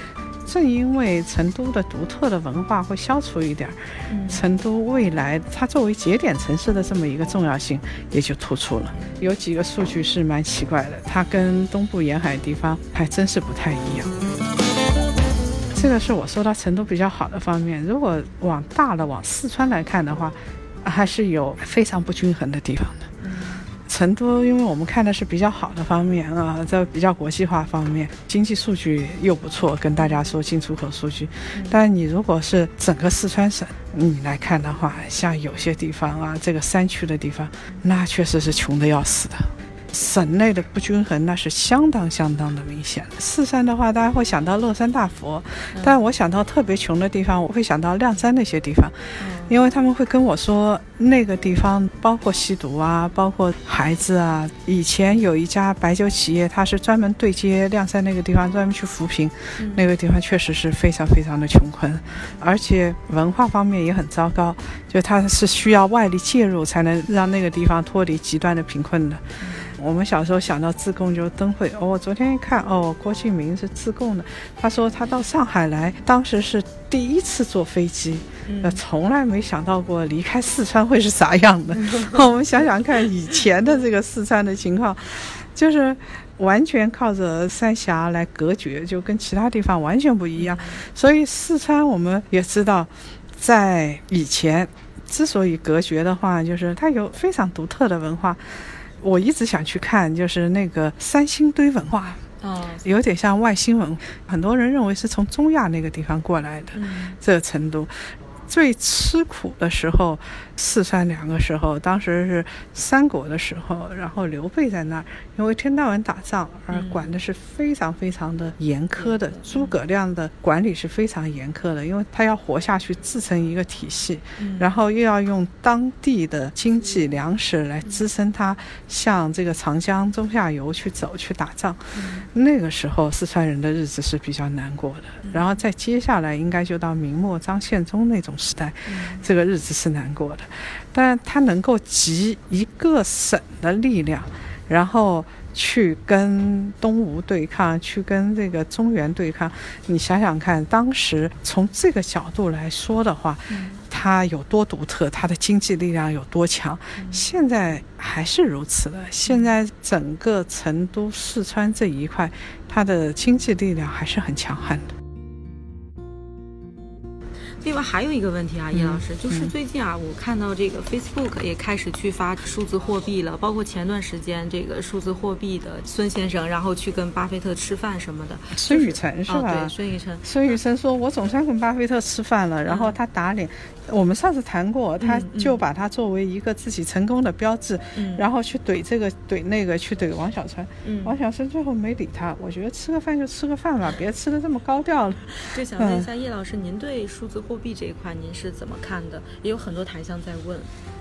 正因为成都的独特的文化会消除一点儿，成都未来它作为节点城市的这么一个重要性也就突出了。有几个数据是蛮奇怪的，它跟东部沿海地方还真是不太一样。这个是我说到成都比较好的方面。如果往大了往四川来看的话，还是有非常不均衡的地方的。成都，因为我们看的是比较好的方面啊，在比较国际化方面，经济数据又不错，跟大家说进出口数据。但你如果是整个四川省你来看的话，像有些地方啊，这个山区的地方，那确实是穷的要死的。省内的不均衡那是相当相当的明显。四川的话，大家会想到乐山大佛，但我想到特别穷的地方，我会想到亮山那些地方，因为他们会跟我说，那个地方包括吸毒啊，包括孩子啊。以前有一家白酒企业，它是专门对接亮山那个地方，专门去扶贫。那个地方确实是非常非常的穷困，而且文化方面也很糟糕，就它是需要外力介入才能让那个地方脱离极端的贫困的。我们小时候想到自贡就是灯会，哦，昨天一看，哦，郭敬明是自贡的。他说他到上海来，当时是第一次坐飞机，呃，从来没想到过离开四川会是啥样的。我们想想看，以前的这个四川的情况，就是完全靠着三峡来隔绝，就跟其他地方完全不一样。所以四川我们也知道，在以前之所以隔绝的话，就是它有非常独特的文化。我一直想去看，就是那个三星堆文化，哦，有点像外星文，很多人认为是从中亚那个地方过来的，这个成都。最吃苦的时候，四川两个时候，当时是三国的时候，然后刘备在那儿，因为天到晚打仗，而管的是非常非常的严苛的。诸葛亮的管理是非常严苛的，因为他要活下去，自成一个体系，然后又要用当地的经济粮食来支撑他向这个长江中下游去走去打仗。那个时候，四川人的日子是比较难过的。然后再接下来，应该就到明末张献忠那种。时代，这个日子是难过的，但他能够集一个省的力量，然后去跟东吴对抗，去跟这个中原对抗。你想想看，当时从这个角度来说的话，它有多独特，它的经济力量有多强。现在还是如此的。现在整个成都、四川这一块，它的经济力量还是很强悍的。另外还有一个问题啊，叶老师，就是最近啊，我看到这个 Facebook 也开始去发数字货币了，包括前段时间这个数字货币的孙先生，然后去跟巴菲特吃饭什么的。孙雨晨是吧？对，孙雨晨。孙雨晨说：“我总算跟巴菲特吃饭了。”然后他打脸。我们上次谈过，他就把他作为一个自己成功的标志，然后去怼这个怼那个，去怼王小川。王小川最后没理他。我觉得吃个饭就吃个饭吧，别吃的这么高调了。就想问一下叶老师，您对数字货币这一块您是怎么看的？也有很多台商在问。